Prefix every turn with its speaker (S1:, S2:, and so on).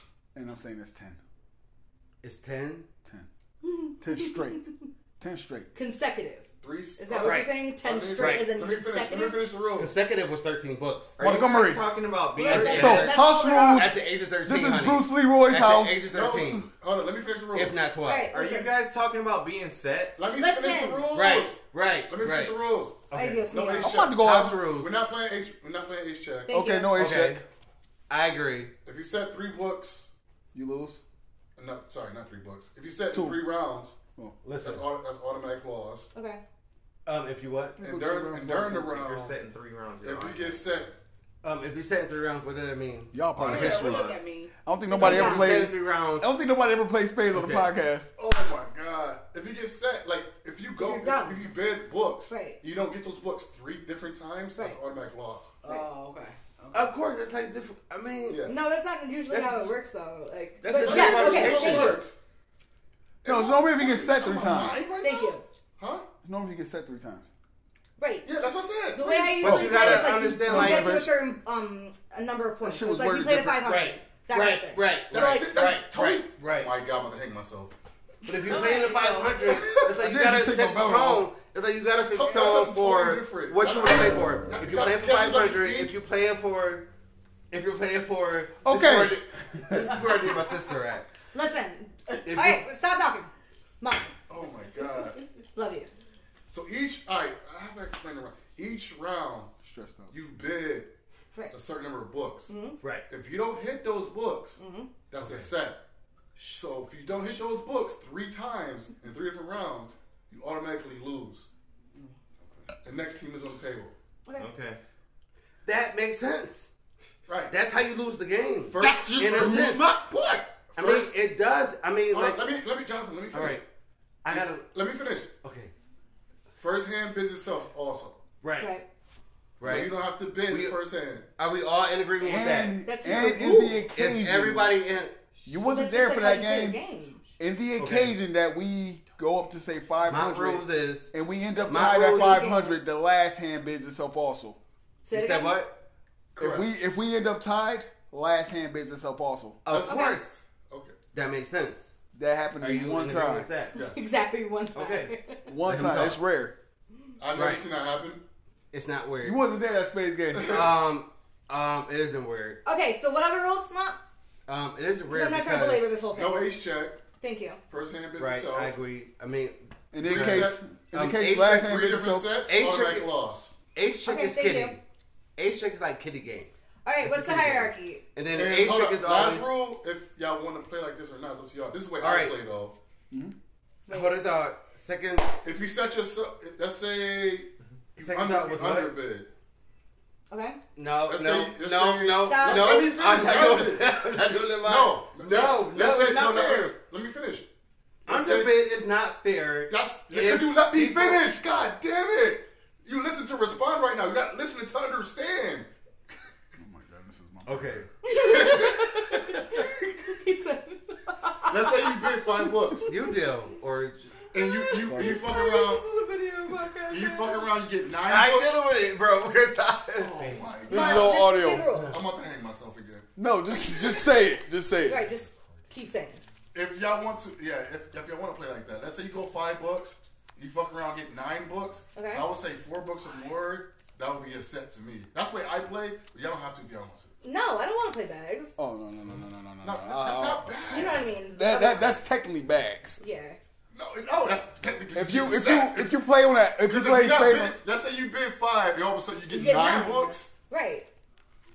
S1: and I'm saying that's 10.
S2: it's ten.
S1: 10. 10 straight. 10 straight.
S3: Consecutive.
S4: Three.
S3: Is that what
S2: Right.
S3: you're saying? Ten
S4: Let me-
S3: straight
S2: right.
S3: as in
S4: Let me finish. Let me
S3: consecutive.
S4: finish the rules.
S2: Consecutive was thirteen books.
S5: Are you
S1: Montgomery.
S5: guys talking about being
S3: Well,
S1: So,
S3: that's-
S5: together?
S3: that's
S1: house
S3: all I got.
S1: rules.
S2: At the age of thirteen,
S1: This is
S2: honey.
S1: Bruce Leroy's
S2: At
S1: house.
S2: the age of
S4: No,
S2: thirteen,
S4: hold on. Let me finish the rules.
S2: if not twelve.
S3: Right.
S5: Are you guys talking about being set?
S4: Let me
S3: Listen.
S4: finish the rules.
S2: Right, right,
S4: Let me
S2: right.
S4: finish the rules.
S3: I guess
S4: No
S3: me
S4: ace
S1: I'm
S3: out.
S4: check.
S1: about to go
S2: House
S1: out.
S2: rules.
S4: We're not playing ace. We're not playing ace check.
S3: Thank
S1: Okay,
S3: you.
S1: no ace
S2: Okay.
S1: check.
S2: I agree.
S4: If you set three books,
S1: You lose.
S4: no, sorry, not three books. If you set
S1: Two.
S4: three rounds,
S2: Listen,
S4: that's au- that's automatic loss.
S3: Okay.
S2: um, if you what?
S4: And during and during the
S5: If you're
S4: round,
S5: setting three rounds, you're
S4: if you
S5: on.
S4: get set,
S2: Um, if you set in three rounds, what did I mean?
S1: Y'all part of
S4: Yeah,
S1: history.
S6: What
S1: I
S6: does that mean?
S1: don't think nobody ever
S3: Yeah.
S2: Set in
S1: played.
S2: three rounds.
S1: I don't think nobody ever played spades on the
S2: Okay.
S1: podcast.
S4: oh my god! If you get set, like if you go,
S3: You're
S4: if,
S3: done.
S4: you bid books,
S3: Right.
S4: you don't get those books three different times. That's
S3: Right.
S4: automatic loss.
S6: Oh, okay.
S2: Of course, it's like different. I mean,
S4: Yeah,
S3: No, that's not usually how
S2: That's-
S3: it works though. Like,
S2: That's
S3: but
S2: a
S3: yes,
S2: different
S3: okay.
S2: thing.
S3: Thank you.
S4: works.
S1: No, it's only if you get set three
S4: I'm
S1: times.
S4: lying right
S3: Thank
S4: now?
S3: you.
S4: Huh?
S1: It's only if you get set three times.
S3: Right.
S4: Yeah, that's what I said.
S3: The way I
S2: But
S3: usually
S2: you
S3: play
S2: gotta
S3: is like
S2: understand,
S3: you,
S2: like,
S3: you get to a
S2: verse-
S3: certain um a number of points.
S1: shit
S3: So
S1: was
S3: it's like you
S1: worded
S3: play to
S1: different.
S3: five hundred.
S2: Right.
S3: That
S2: right,
S3: kind of thing.
S2: right,
S4: That's,
S2: right,
S4: that's
S2: right,
S4: totally-
S2: right, right.
S4: My God, I'm about to hang myself.
S2: But if you play in the 500, it's like you
S1: Then
S2: gotta
S1: you take my
S2: set the
S1: belt off.
S2: tone. It's like you gotta set the
S4: That's something
S2: tone for
S4: totally different.
S2: what you wanna play for.
S4: That-
S2: If you
S4: that-
S2: play it for
S4: that is
S2: 500,
S4: like
S2: if you play it for, if you're playing for, this is
S1: Okay.
S2: where I did- This is where I did my sister at.
S3: Listen.
S2: you-
S3: All right, stop talking. Mom,
S4: Oh my God.
S3: love you.
S4: So each, all right, I have to explain it right. Each round,
S1: Stressed out.
S4: you bid
S3: Right.
S4: a certain number of books.
S2: Right.
S4: If you don't hit those books, that's a set. So if you don't hit those books three times in three different rounds, you automatically lose. The next team is on the table.
S2: Okay. That makes sense.
S4: Right.
S2: That's how you lose the game.
S4: first.
S2: in a sense.
S4: What?
S2: I mean,
S4: First-
S2: it does. I mean,
S4: Hold on,
S2: like,
S4: let me, let me, Jonathan, let me
S2: all
S4: finish.
S2: right. I gotta.
S4: Let me finish.
S2: Okay.
S4: First hand bids itself also.
S2: Right.
S3: Right.
S4: So
S2: Right.
S4: you don't have to bid
S2: We-
S4: first hand.
S2: Are we all in agreement with that?
S1: And,
S3: That's
S1: and
S3: just a
S1: in
S3: rule.
S1: the
S3: It's
S1: occasion,
S2: Is everybody in?
S1: you
S3: That's
S1: wasn't
S3: just
S1: there
S3: like
S1: for
S3: how
S1: that
S3: you play the
S1: game. In the occasion that we go up to say
S2: My rules
S1: 500
S2: is.
S1: and we end up
S2: my
S1: tied at
S2: rules is-
S1: 500, the last hand bids itself also.
S3: Say it
S2: You
S3: again.
S2: said what?
S1: If
S4: Correct.
S1: we if we end up tied, last hand bids itself also.
S2: Of
S4: Okay.
S2: course.
S4: okay.
S2: That makes sense.
S1: That happened
S2: Are you
S1: one
S2: in agreement
S1: time.
S2: with that?
S3: Exactly one time.
S2: Okay.
S1: One
S2: Let him
S1: time.
S2: talk.
S1: It's rare.
S4: I've never
S2: Right.
S4: seen that happen.
S2: It's not
S1: You
S2: weird.
S1: wasn't there that space game.
S2: Um, um, it isn't weird.
S3: Okay, so what other rules, Mom?
S2: Um, it is
S3: Because
S2: weird
S3: I'm not
S2: because.
S3: trying to belabor this whole thing.
S4: No ace check.
S3: Thank you.
S4: First hand bids
S2: Right.
S4: itself.
S2: I agree. I mean,
S1: In this
S2: Right.
S1: case, in the
S2: Um,
S1: case
S2: eight
S1: last
S2: check,
S1: hand
S4: Three
S1: bids
S4: different
S1: itself.
S4: sets,
S2: Ace
S4: automatic
S2: check-
S4: loss.
S2: H check
S3: Okay,
S2: is
S3: thank you.
S2: kidding. H check is like kitty game,
S3: All right,
S2: It's
S3: what's
S2: a
S3: the
S2: video.
S3: hierarchy?
S2: and then
S4: And
S2: H
S4: hold
S2: check
S4: up,
S2: is always.
S4: last rule, if y'all want to play like this or not, it's up to y'all. This is the way
S2: All
S4: I
S2: right.
S4: play though.
S2: Hold it thought. Second,
S4: If you set yourself, let's say you
S2: second
S4: under,
S2: thought was
S4: you
S2: what?
S4: underbid.
S3: Okay.
S2: No,
S4: Let's
S2: no,
S4: say- let's
S2: no,
S4: say-
S2: no,
S3: Stop.
S2: no.
S4: Let me finish.
S2: I'm not doing that. I'm not doing that.
S4: No,
S2: no, no,
S4: let's say-
S2: it's not
S4: no,
S2: fair.
S4: let's- Let me finish. Let's say-
S2: Underbid is not fair.
S4: That's
S2: If
S4: could you let me
S2: people-
S4: finish? God damn it! You listen to respond right now. You got listening to understand.
S2: Okay.
S3: He said,
S4: Let's say you bid five bucks
S2: You deal or
S4: and you you you fuck around. You fuck around. You get nine
S2: I
S4: bucks.
S2: deal with it, bro. Because I,
S4: Oh my
S1: This
S4: god!
S1: is all audio.
S3: Rule.
S4: I'm about to hang myself again.
S1: No, just just say it. Just say
S3: Right,
S1: it.
S3: just keep saying.
S4: If y'all want to, yeah. If, if y'all want to play like that, let's say you go five bucks. You fuck around, get nine books.
S3: Okay.
S4: So I would say four books a word. That would be a set to me. That's the way I play. But y'all don't have to if y'all want to.
S3: No, I don't want to play bags.
S1: Oh no no no no no no no.
S4: No,
S1: no.
S4: that's
S1: Uh,
S4: not
S3: You know what I
S4: bad.
S3: mean?
S1: that, that that's technically bags.
S3: Yeah.
S4: No, no, that's technically
S1: If you if you
S4: set.
S1: if you play on that if you
S4: Because if
S1: play
S4: you got
S1: space.
S4: bid, let's say you bid five, and all of a sudden you get,
S3: You get
S4: nine,
S3: nine.
S4: books.
S3: Right.